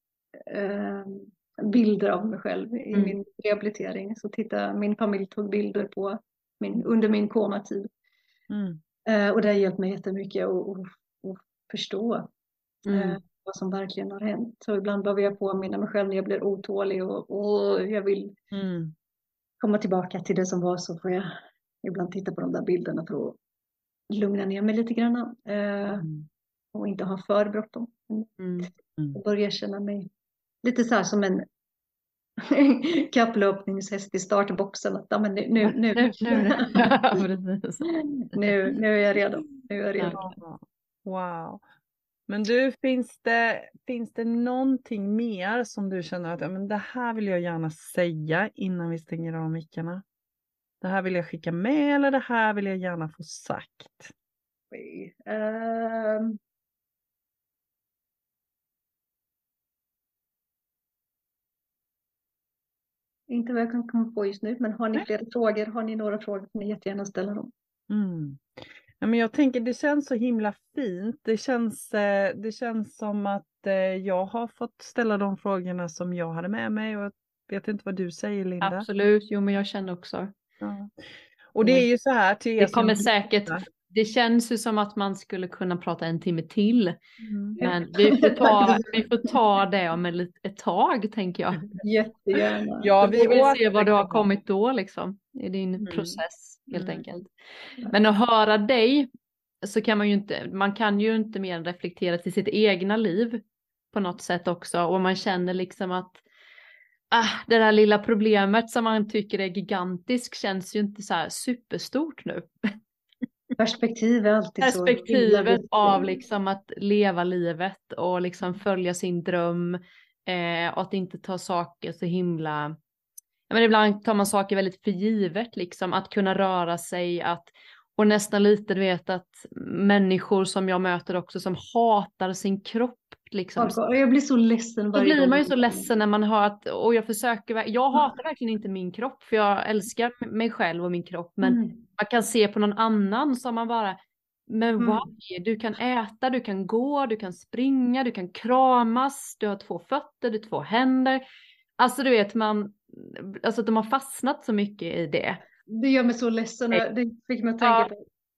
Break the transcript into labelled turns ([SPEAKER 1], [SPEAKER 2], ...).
[SPEAKER 1] eh, bilder av mig själv i
[SPEAKER 2] Mm.
[SPEAKER 1] min rehabilitering. Så titta, min familj tog bilder på min, under min komatid
[SPEAKER 3] Mm.
[SPEAKER 1] eh, och det har hjälpt mig jättemycket att, att, att förstå eh,
[SPEAKER 2] Mm.
[SPEAKER 1] vad som verkligen har hänt. Så ibland behöver jag påminna mig själv när jag blir otålig och, och jag vill
[SPEAKER 3] Mm.
[SPEAKER 1] Komma tillbaka till det som var så får jag ibland titta på de där bilderna för att lugna ner mig lite grann eh,
[SPEAKER 3] Mm.
[SPEAKER 1] och inte ha för bråttom.
[SPEAKER 2] Mm.
[SPEAKER 1] Jag börjar känna mig lite så här som en kapplöpningshäst i startboxen. Att, ja, men nu, nu, nu,
[SPEAKER 2] Nu, nu,
[SPEAKER 1] nu, nu är jag redo. Nu är jag redo.
[SPEAKER 3] Wow. Men du, finns det, finns det någonting mer som du känner att men det här vill jag gärna säga innan vi stänger av mickarna? Det här vill jag skicka med eller det här vill jag gärna få sagt?
[SPEAKER 1] Ehm. Inte vad jag kan komma på just nu, men har ni
[SPEAKER 3] Nej.
[SPEAKER 1] fler frågor, har ni några frågor får ni jättegärna ställa dem.
[SPEAKER 3] Mm. Ja, men jag tänker det känns så himla fint. Det känns, eh, det känns som att eh, jag har fått ställa de frågorna som jag hade med mig och jag vet inte vad du säger Linda.
[SPEAKER 2] Absolut, jo men jag känner också.
[SPEAKER 3] Ja. Och det är ju så här till er
[SPEAKER 2] Det kommer säkert, det känns ju som att man skulle kunna prata en timme till.
[SPEAKER 3] Mm.
[SPEAKER 2] Men vi får ta, vi får ta det om ett, ett tag tänker jag.
[SPEAKER 1] Jättegärna.
[SPEAKER 3] Ja,
[SPEAKER 2] Vi
[SPEAKER 3] vi
[SPEAKER 2] se vad du har kommit då liksom i din
[SPEAKER 3] Mm.
[SPEAKER 2] process helt
[SPEAKER 3] Mm.
[SPEAKER 2] enkelt. Men att höra dig så kan man ju inte, man kan ju inte mer än reflektera till sitt egna liv på något sätt också och man känner liksom att ah, det där lilla problemet som man tycker är gigantiskt känns ju inte så här superstort nu.
[SPEAKER 1] Perspektiv är alltid så himla
[SPEAKER 2] Perspektivet av liksom att leva livet och liksom följa sin dröm eh, och att inte ta saker så himla men ibland tar man saker väldigt för givet, liksom att kunna röra sig, att och nästan lite du vet att människor som jag möter också som hatar sin kropp liksom.
[SPEAKER 1] Och Jag blir så ledsen
[SPEAKER 2] Då
[SPEAKER 1] varje
[SPEAKER 2] blir
[SPEAKER 1] gång.
[SPEAKER 2] man ju så ledsen när man hör att, och jag försöker, jag hatar verkligen inte min kropp för jag älskar mig själv och min kropp men
[SPEAKER 1] Mm.
[SPEAKER 2] man kan se på någon annan som man bara, men
[SPEAKER 1] Mm.
[SPEAKER 2] why? Du kan äta, du kan gå, du kan springa, du kan kramas, du har två fötter, du har två händer. Alltså du vet man, alltså de har fastnat så mycket i det.
[SPEAKER 1] Det gör mig så ledsen. Det fick mig att tänka
[SPEAKER 2] Ja.
[SPEAKER 1] på.